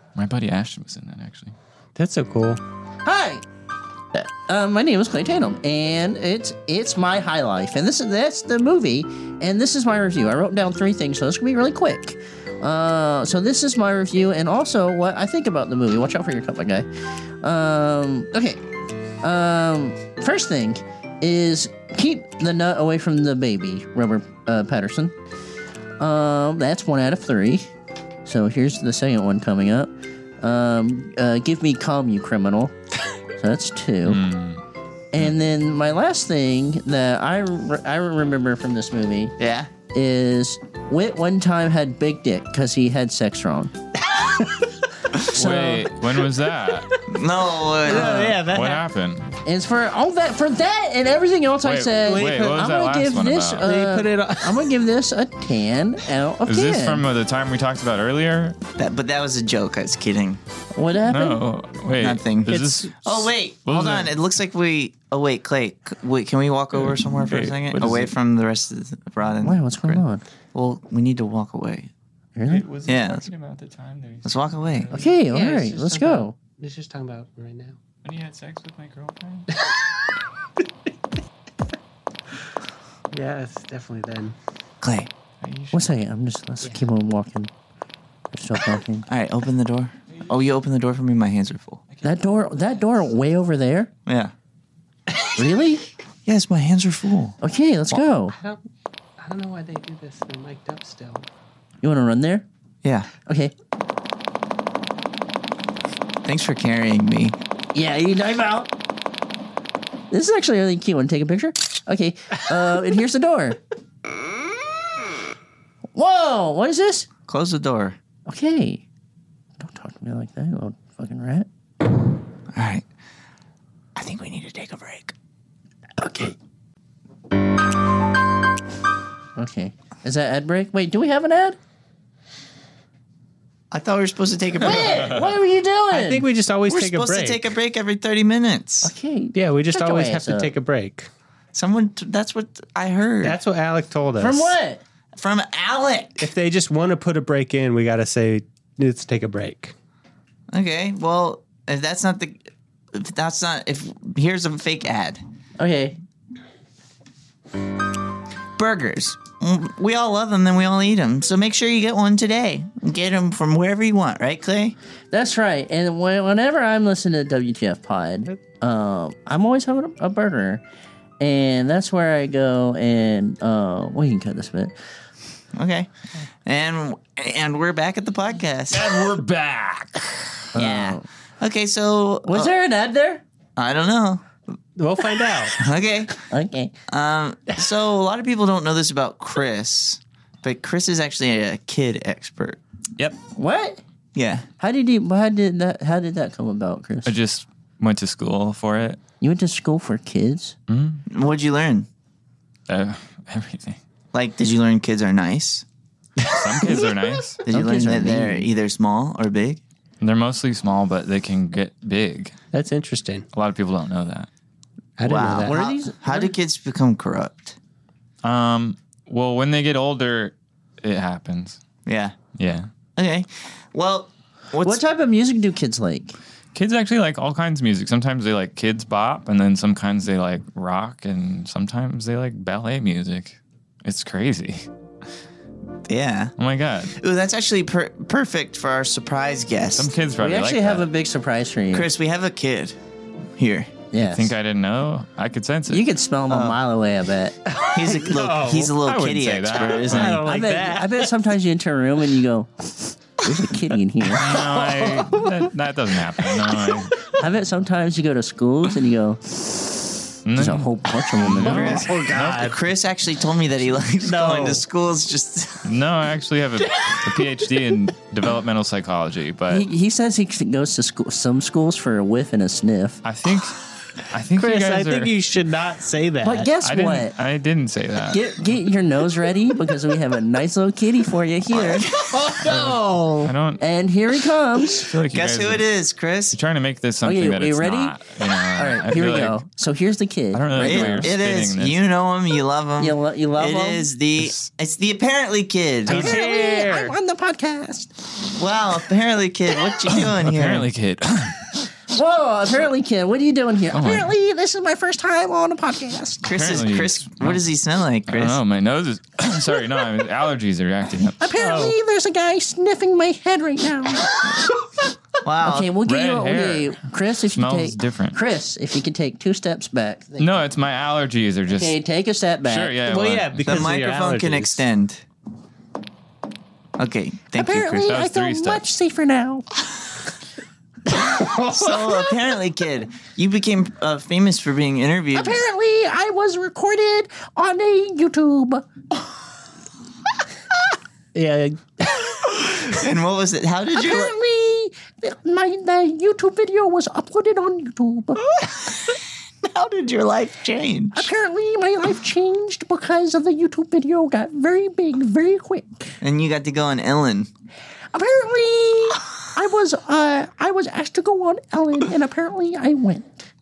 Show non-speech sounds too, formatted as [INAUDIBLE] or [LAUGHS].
My buddy Ashton was in that, actually. That's so cool. Hi. Uh, my name is Clay Tatum, and it's it's my high life, and this is that's the movie, and this is my review. I wrote down three things, so this gonna be really quick. Uh, so this is my review, and also what I think about the movie. Watch out for your cup, my guy. Um, okay. Um, first thing is keep the nut away from the baby, Robert uh, Patterson. Um, that's one out of three. So here's the second one coming up. Um, uh, give me calm, you criminal. So that's two. Hmm. And then my last thing that I, re- I remember from this movie Yeah. is Wit one time had big dick because he had sex wrong. Wait, when was that? [LAUGHS] No. uh, yeah, that what happened? And for all that, for that and everything else I Wait, said, wait, what was I'm that gonna last give one this. about? They uh, put it on. [LAUGHS] I'm gonna give this a ten out of Is ten. this from uh, the time we talked about earlier? That, but that was a joke. I was kidding. what happened? No. Wait. Nothing. Is It's- this, Oh wait, What hold was on. that? It looks like we. Oh wait, Clay. c- Wait, can we walk over somewhere for a Wait, second? what is Away it? from the rest of the Rod and Wait, what's going on? Well, we need to walk away. Really? was Yeah. talking about the time that Let's walk away. Okay, all right, let's go. Let's just talk about right now. when he had sex with my girlfriend. Yeah, it's definitely then. Clay. What's that? I'm just let's keep on walking. Let's Stop walking. All right, open the door. Oh, you open the door for me. My hands are full. that door, that door, way over there. Yeah. Really? Yes, my hands are full. Okay, let's go. I don't, I don't know why they do this. They're mic'd up still. You want to run there? Yeah. Okay. Thanks for carrying me. Yeah, you dive out. This is actually a really cute one. Take a picture. Okay. Uh, and here's the door. Whoa! What is this? Close the door. Okay. Don't talk to me like that, little fucking rat. All right. I think we need to take a break. Okay. Okay. Is that ad break? Wait, do we have an ad? I thought we were supposed to [LAUGHS] take a break. Hey, what were you doing? I think we just always We're take a supposed break. to take a break every 30 minutes. Okay. yeah, we just Shut your always have ass to up. take a break. Someone, t- that's what I heard. That's what Alec told us. From what? from Alec. [LAUGHS] If they just want to put a break in, we got to say, let's take a break. Okay, well, if that's not the. If that's not. If Here's a fake ad Okay. burgers. Mm, We all love them and we all eat them. So make sure you get one today. Get them from wherever you want, right, Clay? That's right. And when- whenever I'm listening to WTF Pod, um, I'm always having a, a burger. And that's where I go and uh, we can cut this bit. Okay. And and we're back at the podcast. And we're back. yeah. Oh. Okay, so uh, uh, Was there an ad there? I don't know. We'll find out. Okay. Okay. Um, so a lot of people don't know this about Chris, but Chris is actually a kid expert. Yep. What? Yeah. How did you? How did that? How did that come about, Chris? I just went to school for it. You went to school for kids. What'd you learn? Uh, everything. Like, did you learn kids are nice? Some kids are nice. Did you Some learn kids are that they're mean. either small or big? They're mostly small, but they can get big. That's interesting. A lot of people don't know that. I didn't Wow. know What that. are how, these- How what do are- kids become corrupt? Um, well, when they get older, it happens. Yeah. Yeah. Okay. Well, what's What type of music do kids like? Kids actually like all kinds of music. Sometimes they like kids bop, and then some kinds they like rock, and sometimes they like ballet music. It's crazy. yeah? Oh my god! Ooh, that's actually per- perfect for our surprise guest, Some kids We probably actually like have a that. big surprise for you. Chris. We have a kid here. yes. Think I Oh. didn't know? I could sense it. you could smell him a mile away. I [LAUGHS] bet. He's a little. he's a I little wouldn't kitty say that. expert, isn't I he? don't like I bet. that. I bet sometimes you enter a room and you go, "There's a kitty in here." No, I- that, that doesn't happen. No, I- I bet sometimes you go to schools and you go, "There's Mm-hmm. a whole bunch of them in there." Oh God! [LAUGHS] Chris actually told me that he likes going to schools. Just no, I actually have a, a PhD in developmental psychology, but He, he says he goes to school, some schools for a whiff and a sniff. I think I think you Chris, guys I are, think you should not say that. But guess I didn't, what? I didn't say that. Get get your nose ready because we have a nice little kitty for you [LAUGHS] here. I don't I And here he comes. feel like you [LAUGHS] guess guys who are it is, Chris? Trying to make this something Okay, that we it's ready? not. you know, All I right, here we feel like- go. So here's the kid. I don't know the way you're It- it spinning is. this. You know him. You love him. You lo- you love It him? is the. It's, the apparently kid. He's Apparently, here. I'm on the podcast. Wow, apparently kid, what you doing here? Apparently, kid. Whoa, apparently, kid, what are you doing here? Oh my- Oh. apparently, this is my first time on a podcast. Chris Apparently is Chris. he's- What does he smell like, Chris? Oh, my nose is. [COUGHS] sorry, no, my allergies are acting up. Apparently, there's a guy sniffing my head right now. Wow. Okay, we'll get Red you. hair. Okay, Chris, if you Smells take different. Chris, if you could take two steps back. No, it's my allergies are just. Okay, take a step back. Sure, yeah. well, well, yeah, the because of your microphone can allergies. extend. Okay, thank Apparently, you, That I was feel three much steps. safer now. Chris. So apparently, kid, you became uh, famous for being interviewed. Apparently, I was recorded on a YouTube. Yeah, And what was it? How did you? Apparently, th- my the YouTube video was uploaded on YouTube. How did your life change? Apparently, my life changed because of the YouTube video got very big very quick. And you got to go on Ellen. Apparently, I was uh I was asked to go on Ellen, and apparently I went.